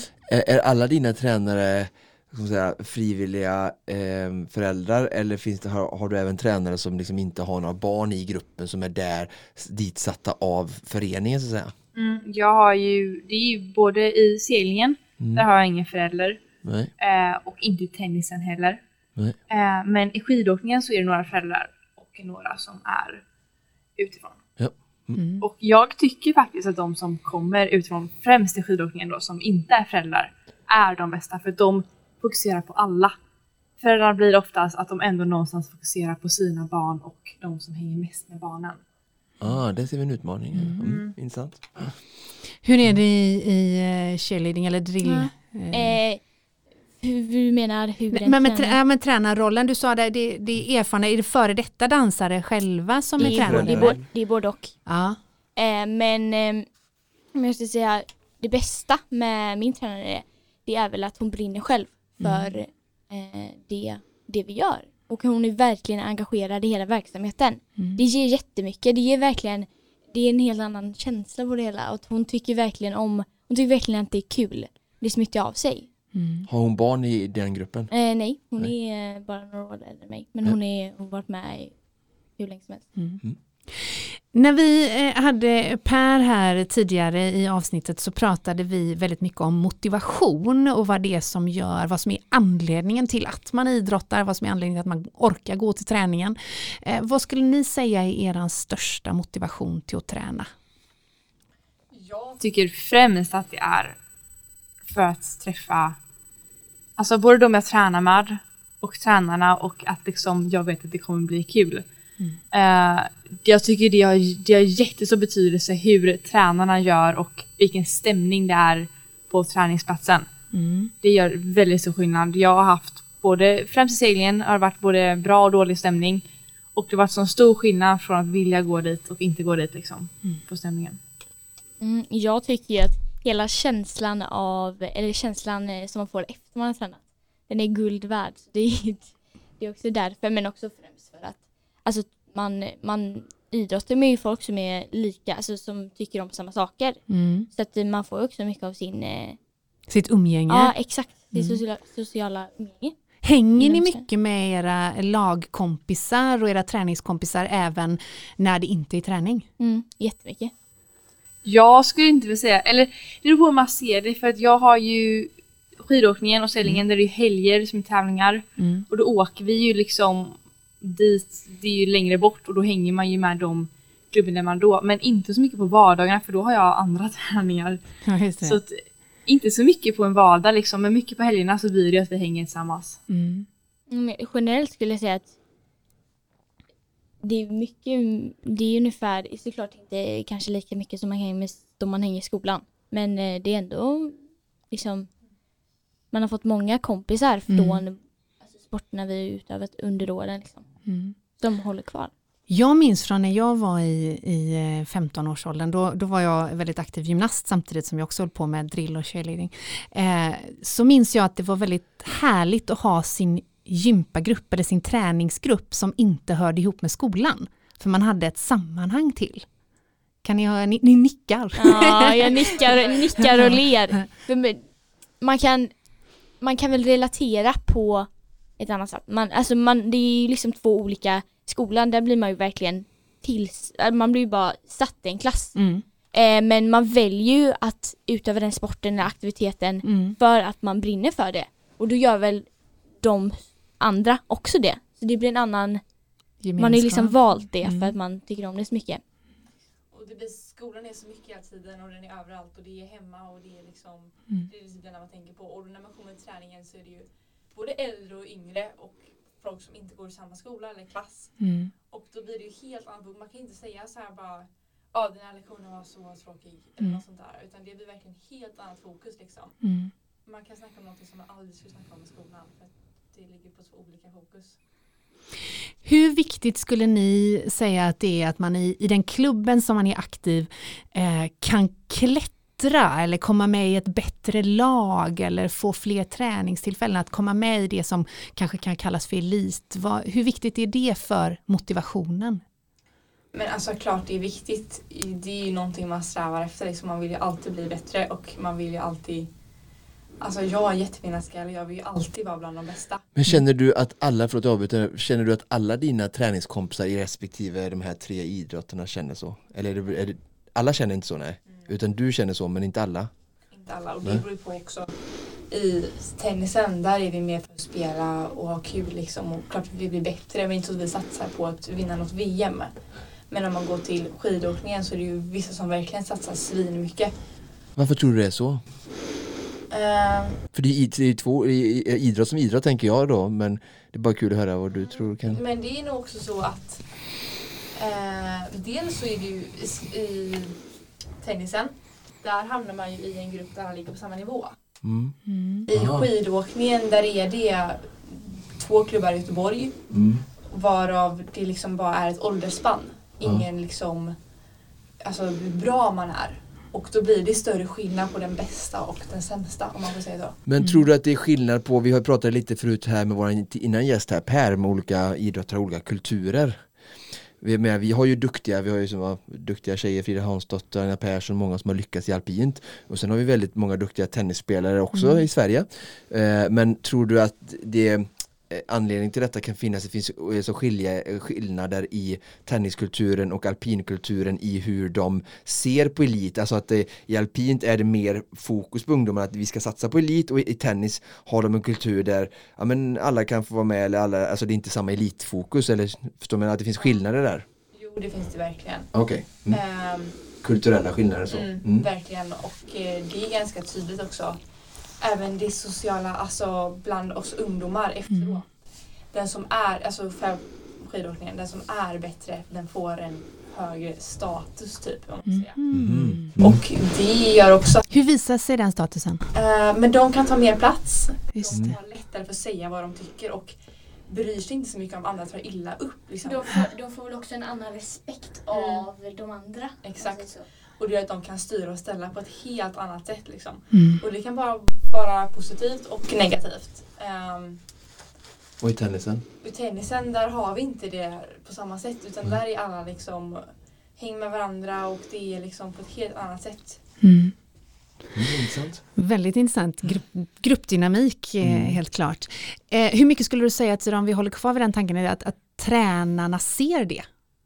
Är, är alla dina tränare säga, frivilliga eh, föräldrar eller finns det, har, har du även tränare som liksom inte har några barn i gruppen som är där ditsatta av föreningen så att säga? Mm, jag har ju, det är ju både i seglingen, Mm. där har jag ingen förälder. Nej. Eh, och inte i tennisen heller. Nej. Eh, men i skidåkningen så är det några föräldrar och några som är utifrån. Ja. Mm. Och jag tycker faktiskt att de som kommer utifrån, främst i skidåkningen då, som inte är föräldrar, är de bästa för de fokuserar på alla. Föräldrar blir oftast att de ändå någonstans fokuserar på sina barn och de som hänger mest med barnen. Ah, där ser vi en utmaning. Mm. Intressant. Hur är det i, i eh, cheerleading eller drill? Ja. Eh, Eh, hur menar hur men, men, med, tränar? trä- ja, men tränarrollen, du sa det, det, det är erfarna, är det före detta dansare själva som är det, är, tränare? både- det, är både, det är både och. Ja. Eh, men eh, jag ska säga det bästa med min tränare det är väl att hon brinner själv för eh, det, det vi gör. Och hon är verkligen engagerad i hela verksamheten. Mm. Det ger jättemycket. Det ger verkligen det är en helt annan känsla på det hela. Och hon tycker verkligen om hon tycker verkligen att det är kul. Det smittar av sig. Mm. Har hon barn i den gruppen? Eh, nej, hon Nej. är bara några år äldre än mig. Men hon, är, hon har varit med i hur länge som helst. När vi eh, hade Per här tidigare i avsnittet så pratade vi väldigt mycket om motivation och vad det är som gör, vad som är anledningen till att man idrottar, vad som är anledningen till att man orkar gå till träningen. Eh, vad skulle ni säga är er största motivation till att träna? Jag tycker främst att det är för att träffa alltså både de jag tränar med och tränarna och att liksom jag vet att det kommer bli kul. Eh, jag tycker det har, det har jättestor betydelse hur tränarna gör och vilken stämning det är på träningsplatsen. Mm. Det gör väldigt stor skillnad. Jag har haft både, främst i seglingen har det varit både bra och dålig stämning. Och det har varit så stor skillnad från att vilja gå dit och inte gå dit liksom. På stämningen. Mm, jag tycker att hela känslan av, eller känslan eh, som man får efter man har tränat, den är guld värd. Så Det är, det är också därför, men också främst för att alltså, man, man idrottar med ju folk som är lika, alltså som tycker om samma saker. Mm. Så att eh, man får också mycket av sin, eh, Sitt umgänge. ja exakt, sin Mm. sociala, sociala umgänge. Hänger ni mycket med era lagkompisar och era träningskompisar även när det inte är träning? Mm, jättemycket. Jag skulle inte vilja säga, eller det beror på hur man ser det för att jag har ju skidåkningen och seglingen där det är helger som är tävlingar Mm. och då åker vi ju liksom dit, det är ju längre bort och då hänger man ju med de klubbmedlemmarna då men inte så mycket på vardagarna för då har jag andra träningar. Ja. Så att, inte så mycket på en vardag liksom men mycket på helgerna så blir det att vi hänger tillsammans. Mm. Mm, generellt skulle jag säga att det är mycket, det är ungefär, såklart inte kanske lika mycket som man hänger med då man hänger i skolan. Men eh, det är ändå liksom, man har fått många kompisar Mm. från alltså, sporterna vi utövat under åren. Liksom. Mm. De håller kvar. Jag minns från när jag var i, i eh, 15-årsåldern, då, då var jag väldigt aktiv gymnast samtidigt som jag också höll på med drill och cheerleading. Eh, så minns jag att det var väldigt härligt att ha sin gympagrupp eller sin träningsgrupp som inte hörde ihop med skolan. För man hade ett sammanhang till. Kan ni höra, ni, ni nickar. Ja, jag nickar, nickar och ler. Man, kan, man kan väl relatera på ett annat sätt. Man, alltså man, det är ju liksom två olika, skolan där blir man ju verkligen till, man blir ju bara satt i en klass. Mm, Eh, men man väljer ju att utöva den sporten eller aktiviteten mm, för att man brinner för det. Och då gör väl de andra också det. Så det blir en annan, man har ju liksom gemenskap. valt det Mm. för att man tycker om det så mycket. Och det blir, skolan är så mycket hela tiden och den är överallt och det är hemma och det är liksom Mm. det är liksom det man tänker på. Och när man kommer till träningen så är det ju både äldre och yngre och folk som inte går i samma skola eller klass. Mm, Och då blir det ju helt annat. Man kan inte säga så här bara ja den här lektionen var så tråkig eller Mm. något sånt där. Utan det blir verkligen helt annat fokus liksom. mm. Man kan snacka om något som man aldrig skulle snacka om i skolan för att det ligger på två olika fokus. Hur viktigt skulle ni säga att det är att man i, i den klubben som man är aktiv eh, kan klättra klättra eller komma med i ett bättre lag eller få fler träningstillfällen, att komma med i det som kanske kan kallas för elit. Vad, hur viktigt är det för motivationen? Men alltså klart det är viktigt. Det är ju någonting man strävar efter. Liksom, man vill ju alltid bli bättre och man vill ju alltid Alltså jag har jättefina skallar, jag vill ju alltid vara bland de bästa. Men känner du att alla, förlåt jag avbryter, känner du att alla dina träningskompisar i respektive de här tre idrotterna känner så? Eller är det, är det, alla känner inte så nej? Utan du känner så men inte alla? Inte alla och det beror ju på också. I tennisen där är vi mer för att spela och ha kul liksom och klart vi blir bättre men inte så att vi satsar på att vinna något VM. Men om man går till skidåkningen så är det ju vissa som verkligen satsar svinmycket. Varför tror du det är så? Uh, För det är, i- det är två, i- i- idrott som idrott tänker jag då men det är bara kul att höra vad du tror kan Men det är nog också så att eh, dels så är det ju i, i tennisen, där hamnar man ju i en grupp där alla ligger på samma nivå. mm. I Aha. skidåkningen där är det två klubbar i Göteborg Mm. varav det liksom bara är ett åldersspann. Ingen liksom, alltså hur bra man är. Och då blir det större skillnad på den bästa och den sämsta om man får säga så. Men tror du att det är skillnad på, vi har pratat lite förut här med vår innan gäst här Per med olika idrottare och olika kulturer. Vi, men, vi har ju duktiga, vi har ju som var, duktiga tjejer, Frida Hansdotter, Anna Persson, många som har lyckats i alpint. Och sen har vi väldigt många duktiga tennisspelare också i Sverige. Eh, men tror du att det anledning till detta kan finnas, det finns eh, så skilja, eh, skillnader i tenniskulturen och alpinkulturen i hur de ser på elit, alltså att det, i alpint är det mer fokus på ungdomar att vi ska satsa på elit och i, i tennis har de en kultur där ja, men alla kan få vara med eller alla, alltså det är inte samma elitfokus eller förstår man att det finns skillnader där? Jo, det finns det verkligen. Okej, mm. Ehm, kulturella skillnader så. Mm, Mm. Verkligen och eh, det är ganska tydligt också. Även det sociala, alltså bland oss ungdomar efteråt. Den som är, alltså för skidåkningen, den som är bättre den får en högre status typ. Om man säger. Mm. Och det gör också, Hur visar sig den statusen? eh, men de kan ta mer plats. Just De har lättare för att säga vad de tycker och bryr sig inte så mycket om andra tar illa upp. Liksom. De får, de får väl också en annan respekt av de andra. Exakt. Och det gör att de kan styra och ställa på ett helt annat sätt. Liksom. Mm. Och det kan bara vara positivt och negativt. Um, Och i tennisen? I tennisen där har vi inte det på samma sätt utan där är alla liksom häng med varandra och det är liksom på ett helt annat sätt. Mm. Mm, intressant. Väldigt intressant grupp, gruppdynamik, eh, Mm. helt klart. Eh, hur mycket skulle du säga att om vi håller kvar vid den tanken, är det att, att tränarna ser det?